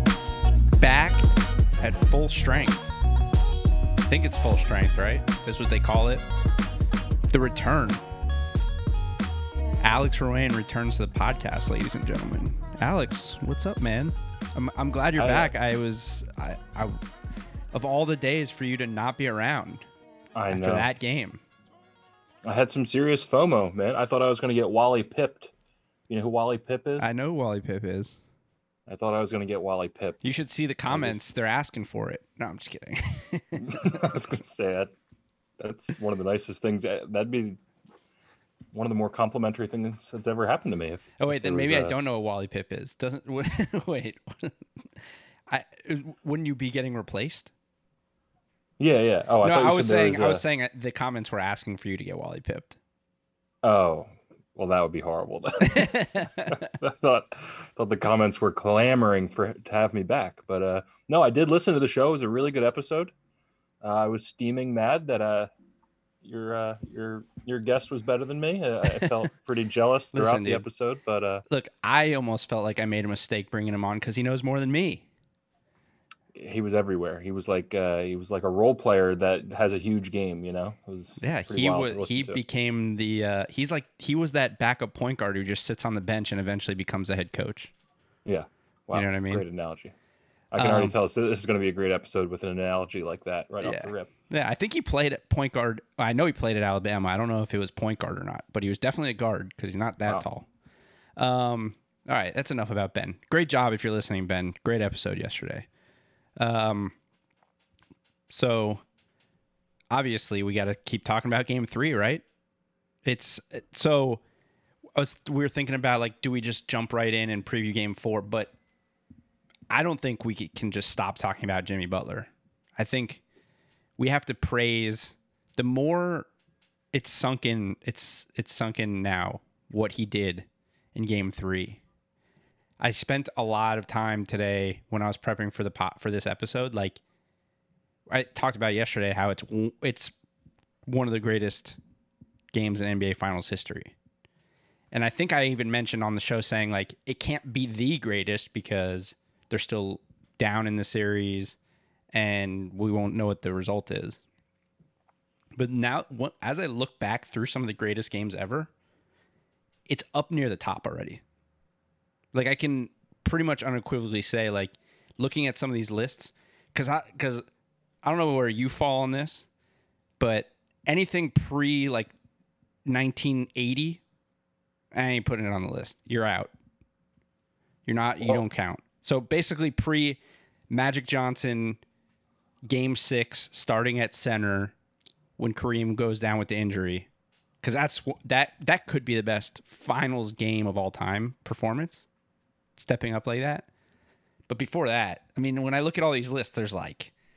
Back at full strength. I think it's full strength, right? That's what they call it. The return. Alex Rowan returns to the podcast, ladies and gentlemen. Alex, what's up, man? I'm, I'm glad you're Hi. back. I was, I, I, of all the days for you to not be around I after know. that game. I had some serious FOMO, man. I thought I was going to get Wally pipped. You know who Wally Pipp is? I know who Wally Pipp is. I thought I was going to get Wally pipped. You should see the comments. They're asking for it. No, I'm just kidding. I was going to say that. That's one of the nicest things. eh, That'd be one of the more complimentary things that's ever happened to me. If, Oh wait, if then maybe was I a- don't know what Wally Pip is. Doesn't wait. I wouldn't you be getting replaced? Yeah, yeah. Oh, I no, thought you I was said saying was I was saying the comments were asking for you to get Wally pipped. Oh, well, that would be horrible. I thought thought the comments were clamoring for to have me back, but uh, no, I did listen to the show. It was a really good episode. Uh, I was steaming mad that uh, your uh, your your guest was better than me. Uh, I felt pretty jealous throughout Listen, the dude. episode, but uh, Look, I almost felt like I made a mistake bringing him on because he knows more than me. He was everywhere. He was like uh, he was like a role player that has a huge game. You know, Yeah, he was. He to. became the. Uh, he's like he was that backup point guard who just sits on the bench and eventually becomes a head coach. yeah. Wow, know what I mean? Great analogy. I can already Um, tell this, this is going to be a great episode with an analogy like that right off the rip. Yeah, I think he played at point guard. I know he played at Alabama. I don't know if it was point guard or not, but he was definitely a guard because he's not that Wow. tall. Um, all right, that's enough about Ben. Great job if you're listening, Ben. Great episode yesterday. Um, so obviously we got to keep talking about Game Three, right? It's so. I was, we were thinking about like, do we just jump right in and preview Game Four? But I don't think we can just stop talking about Jimmy Butler. I think we have to praise the more it's sunk in it's it's sunk in now what he did in game 3 i spent a lot of time today when i was prepping for the pot for this episode like i talked about yesterday how it's it's one of the greatest games in nba finals history and i think i even mentioned on the show saying like it can't be the greatest because they're still down in the series and we won't know what the result is. But now, as I look back through some of the greatest games ever, it's up near the top already. Like I can pretty much unequivocally say, like looking at some of these lists, because I because I don't know where you fall on this, but anything pre like 1980, I ain't putting it on the list. You're out. You're not. You don't count. So basically, pre Magic Johnson, Game Six, starting at center when Kareem goes down with the injury, because that's that that could be the best finals game of all time performance, stepping up like that. But before that, I mean, when I look at all these lists, there's like